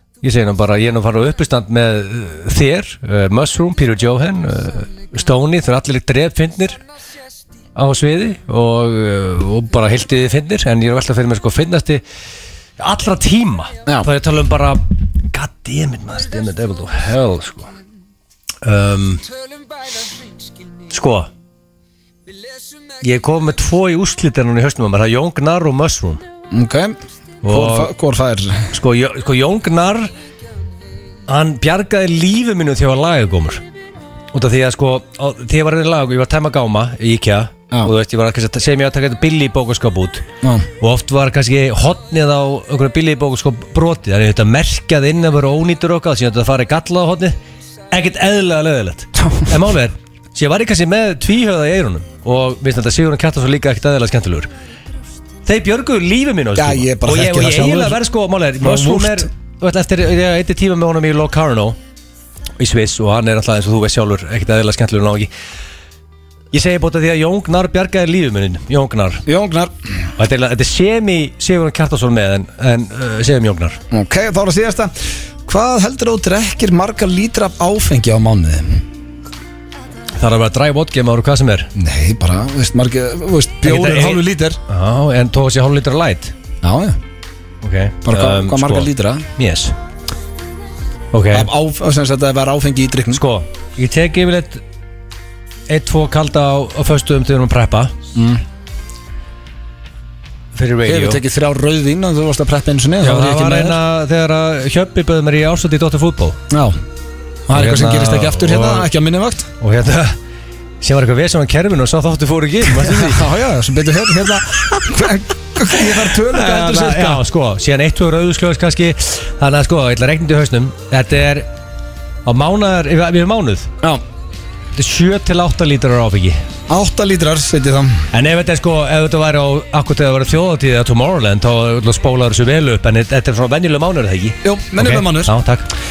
Ég segi nú bara, ég er nú að fara á uppistand með uh, þér, uh, Mushroom, Peter Johan uh, Stoney, þau eru allir dreffinnir á sviði og, uh, og bara heiltiði finnir en ég er veltað fyrir mér sko finnasti allra tíma Já. þá er ég að tala um bara god damn it maður, damn it, devil to hell sko um, sko ég kom með tvo í úrslítinun í höstum á mér, það er Jón Gnar og Mushroom Ok Hvor fa- Hvor fær sko, Jó- sko Jón Gnar hann bjargaði lífi mínu þegar ég var lagagómur út af því að sko á, þegar ég var reyðin lagagómur, ég var að tæma gáma í IKEA Já. og þú veist, ég var að kannski að segja mér að taka þetta billi í bókaskap út Já. og oft var kannski hotnið á einhverju billi í bókaskap brotið þannig að þetta merkjað inn að vera ónýtur okkar síðan þetta farið gallað á hotnið ekkert eðlilega löðilegt en málið er, svo ég var í kannski með tvíhöða í eirunum og við þetta Sigurinn Kjartason líka ekkert eðlilega skemmtilegur Þeir björguðu lífi mínu á Já, þessum tíma. ég bara Og ég, þekki og það ég sjálfur. eiginlega verð sko Málega, Mushroom er Þú veist eftir Ég eitti tíma með honum í Locarno Í Sviss Og hann er alltaf eins og þú veist sjálfur Ekkert aðeins skemmtilegur ná ekki Ég segi bóta því að Jón Gnar bjargaði lífi mínu Jón Gnar Jóngnar Og Þetta er, þetta er semi Sigurinn Kjartason með En, en uh, semi Jón Gnar Ok, þá er það síðasta Hvað heldur þú drekkir marga lítra af áfengi á mánuði? Það er að vera dræf vodgema Ára hvað sem er Nei, bara, þú veist, margi þú veist, Bjóður Ekkert er að- hálfu lítir Já en tók sér hálf litra light Já, já Ok Bara hvað um, marga lítra Yes sko, Ok Af áf, sem sagt að það var áfengi í drikknum Sko, ég tek yfirleitt Eitt, tvo kalda á, á föstu um þegar um að preppa Fyrir radio Hefur tekið þrjá rauðvín og þú varst að preppa eins og Já, niður það var eina þegar að Hjöppi bauði mér í ásöndi í Dóttar fútból Já Það er eitthvað sem Hérna, gerist ekki aftur hérna, og- ekki á minni vakt Og hérna sem var eitthvað vesum á kerfinu og sá þáttu fóru ekki inn, varstu því? Já, já, sem betur hér, hérna Ég var tölum Já, gætur það- sér Já, sko, síðan eitt og rauðuskljós kannski Þannig að sko, ég ætla að reikna þetta í hausnum Þetta er á mánaðar, yfir, yfir mánuð Já, Þetta er 7-8 lítrar áfengi 8 lítrar setið það En ef þetta er sko, ef þetta væri á akkur til að vera þjóðatíð eða Tomorrowland þá spólar þessu vel upp en þetta er svona venjulega mánuður þegar ekki Jú, venjulegur Ok, mánuður. Já, takk